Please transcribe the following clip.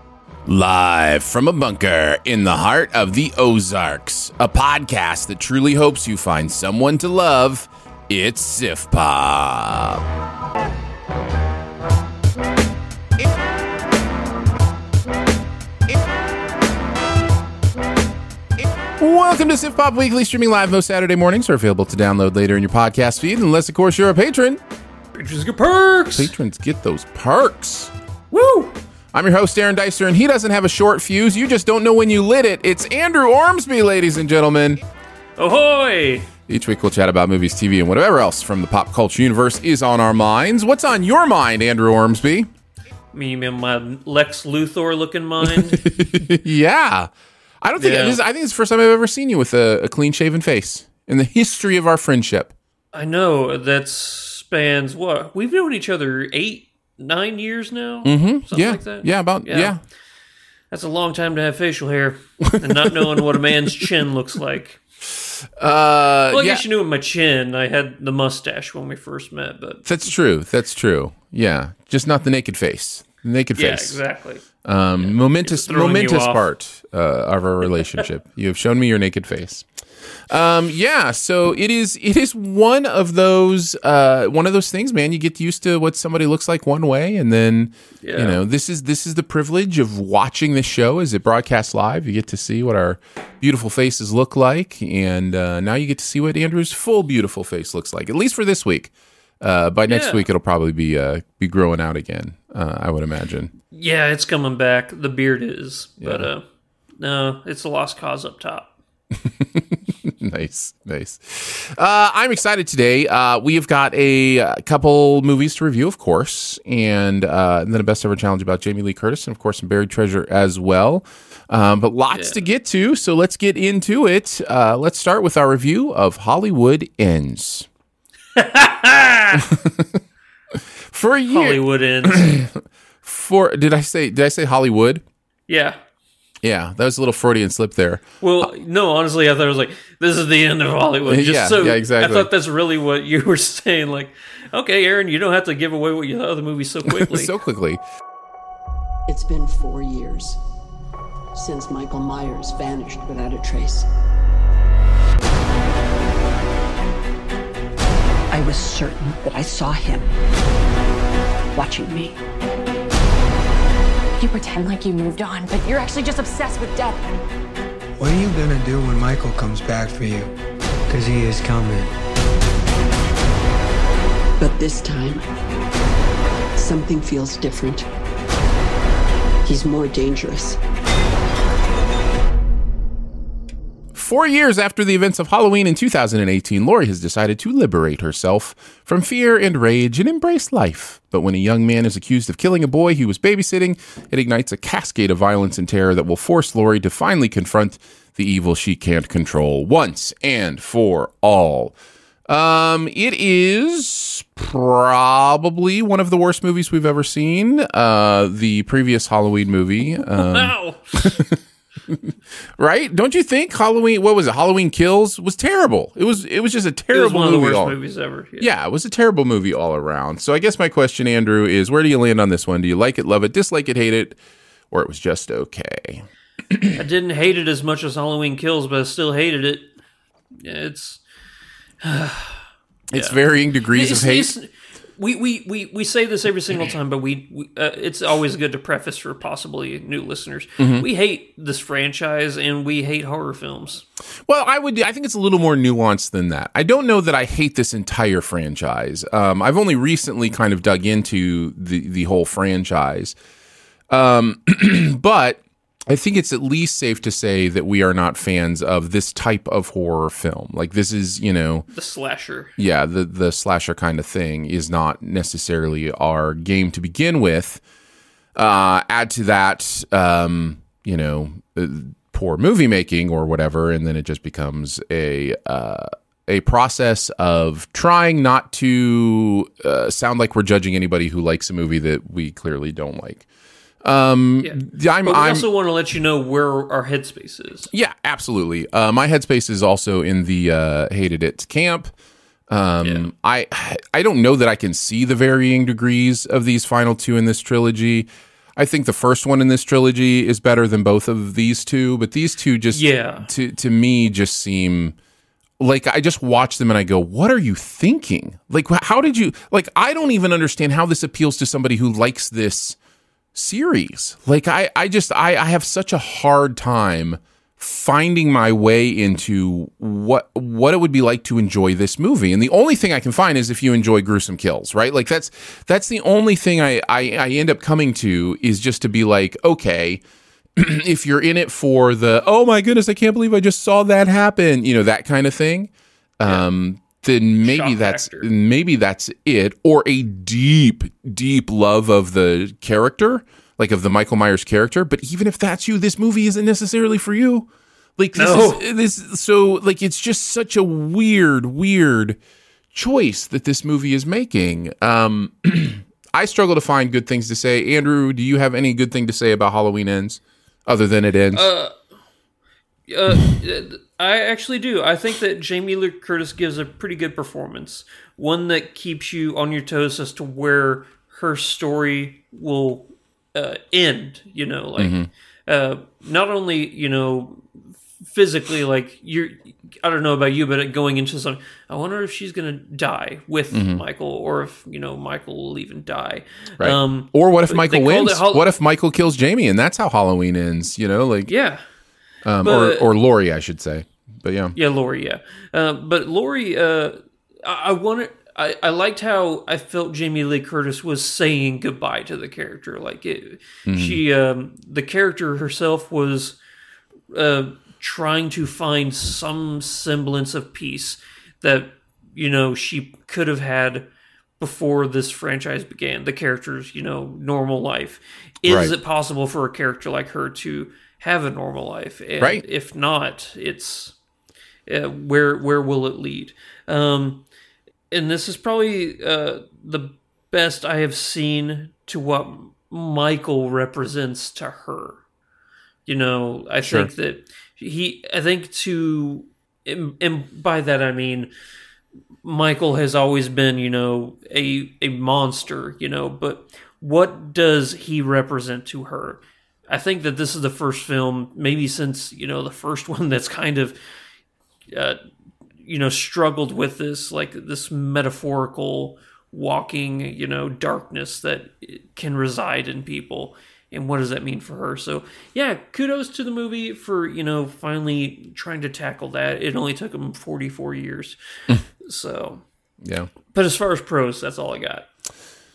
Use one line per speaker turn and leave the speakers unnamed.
Live from a bunker in the heart of the Ozarks, a podcast that truly hopes you find someone to love. It's Sif Pop. Welcome to Sif Pop Weekly, streaming live most Saturday mornings, are available to download later in your podcast feed, unless, of course, you're a patron.
Patrons get perks.
Patrons get those perks.
Woo!
I'm your host, Aaron Dicer, and he doesn't have a short fuse. You just don't know when you lit it. It's Andrew Ormsby, ladies and gentlemen.
Ahoy!
Each week we'll chat about movies, TV, and whatever else from the pop culture universe is on our minds. What's on your mind, Andrew Ormsby?
Me and my Lex Luthor looking mind.
yeah. I don't think
Yeah.
this, I think it's the first time I've ever seen you with a, a clean shaven face in the history of our friendship.
I know that spans what we've known each other eight, nine years now. Mm-hmm. Something
yeah.
like that.
Yeah, about yeah.
Yeah. That's a long time to have facial hair and not knowing what a man's chin looks like.
Uh
Well, I
yeah.
guess you knew my chin. I had the mustache when we first met, but
That's true. That's true. Yeah. Just not the naked face. The naked
yeah,
face.
exactly.
Um, momentous, momentous part uh, of our relationship. you have shown me your naked face. Um, yeah, so it is. It is one of those. Uh, one of those things, man. You get used to what somebody looks like one way, and then you know this is this is the privilege of watching the show as it broadcasts live. You get to see what our beautiful faces look like, and uh, now you get to see what Andrew's full beautiful face looks like. At least for this week. Uh, by next
Yeah.
week, it'll probably be uh, be growing out again. Uh, I would imagine.
Yeah, it's coming back. The beard is, but uh, no, it's a lost cause up top.
nice, nice. Uh, I'm excited today. Uh, we have got a, uh couple movies to review, of course, and, uh, and then a best ever challenge about Jamie Lee Curtis, and of course, some buried treasure as well. Um, but lots
Yeah.
to get to, so let's get into it. Uh, let's start with our review of Hollywood Ends. for a year,
Hollywood ends.
for did I say did I say Hollywood?
yeah.
Yeah, that was a little Freudian slip there.
Well, no, honestly, I thought it was like this is the end of Hollywood. Just
Yeah,
so
yeah, exactly.
I thought that's really what you were saying. Like, okay, Aaron, you don't have to give away what you thought of the movie so quickly.
so quickly.
It's been four years since Michael Myers vanished without a trace. I was certain that I saw him watching me.
You pretend like you moved on, but you're actually just obsessed with death.
What are you gonna do when Michael comes back for you? Because he is coming.
But this time, something feels different. He's more dangerous.
Four years after the events of Halloween in 2018, Laurie has decided to liberate herself from fear and rage and embrace life. But when a young man is accused of killing a boy he was babysitting, it ignites a cascade of violence and terror that will force Laurie to finally confront the evil she can't control once and for all. Um, it is probably one of the worst movies we've ever seen. Uh, the previous Halloween movie. Um,
Wow.
right? Don't you think Halloween? What was it? Halloween Kills was terrible. It was. It was just a
It
terrible
was one of the
movie.
worst
all,
movies ever. Yeah.
Yeah, it was a terrible movie all around. So I guess my question, Andrew, is where do you land on this one? Do you like it, love it, dislike it, hate it, or it was just okay?
I didn't hate it as much as Halloween Kills, but I still hated it. Yeah, It's
It's varying degrees
it's,
of hate.
it's- we, we, we, we say this every single time, but we, we uh, it's always good to preface for possibly new listeners.
Mm-hmm.
We hate this franchise and we hate horror films.
Well, I would. I think it's a little more nuanced than that. I don't know that I hate this entire franchise. Um, I've only recently kind of dug into the the whole franchise, um, but I think it's at least safe to say that we are not fans of this type of horror film. Like this is, you know,
The slasher.
yeah, the the slasher kind of thing is not necessarily our game to begin with. Uh, add to that, um, you know, uh, poor movie making or whatever, and then it just becomes a uh, a process of trying not to uh, sound like we're judging anybody who likes a movie that we clearly don't like. Um,
Yeah.
I'm,
But we
I'm
also want to let you know where our headspace is.
yeah, absolutely. Uh, my headspace is also in the uh, hated it camp. Um,
Yeah.
I I don't know that I can see the varying degrees of these final two in this trilogy. I think the first one in this trilogy is better than both of these two, but these two just
Yeah.
to to me just seem like I just watch them and I go, "What are you thinking? Like, how did you like? I don't even understand how this appeals to somebody who likes this series. Like, I I just I I have such a hard time finding my way into what what it would be like to enjoy this movie. And the only thing I can find is if you enjoy gruesome kills, right? Like that's that's the only thing I I, I end up coming to is just to be like, okay, if you're in it for the oh my goodness, I can't believe I just saw that happen, you know, that kind of thing. Um then maybe
Shock
that's
factor.
maybe that's it or a deep deep love of the character like of the Michael Myers character. But even if that's you this movie isn't necessarily for you. Like this
No.
is this so like it's just such a weird weird choice that this movie is making. Um I struggle to find good things to say. Andrew do you have any good thing to say about Halloween ends other than it ends?
Uh, I actually do. I think that Jamie Lee Curtis gives a pretty good performance. One that keeps you on your toes as to where her story will uh, end. You know, like uh, not only you know physically, like you're. I don't know about you, but going into something, I wonder if she's gonna die with Michael, or if you know Michael will even die.
right
Um,
or what if Michael wins
Hall-
what if Michael kills Jamie and that's how Halloween ends you know like
yeah.
Um,
but-
or or Laurie I should say but yeah
Yeah, Laurie. Yeah, uh, but Laurie, uh, I, I wanted. I, I liked how I felt Jamie Lee Curtis was saying goodbye to the character. Like it, she, um, the character herself was uh, trying to find some semblance of peace that you know she could have had before this franchise began. The character's you know normal life. Is
Right.
it possible for a character like her to have a normal life? And
Right.
If not, it's uh, where where will it lead? Um, and this is probably uh, the best I have seen to what Michael represents to her. You know, I
Sure.
think that he, I think to, and, and by that I mean, Michael has always been, you know, a a monster, you know, but what does he represent to her? I think that this is the first film, maybe since, you know, the first one that's kind of uh, you know struggled with this like this metaphorical walking you know darkness that can reside in people. And what does that mean for her? So yeah kudos to the movie for you know finally trying to tackle that. It only took them 44 years. So
yeah.
but as far as pros that's all i got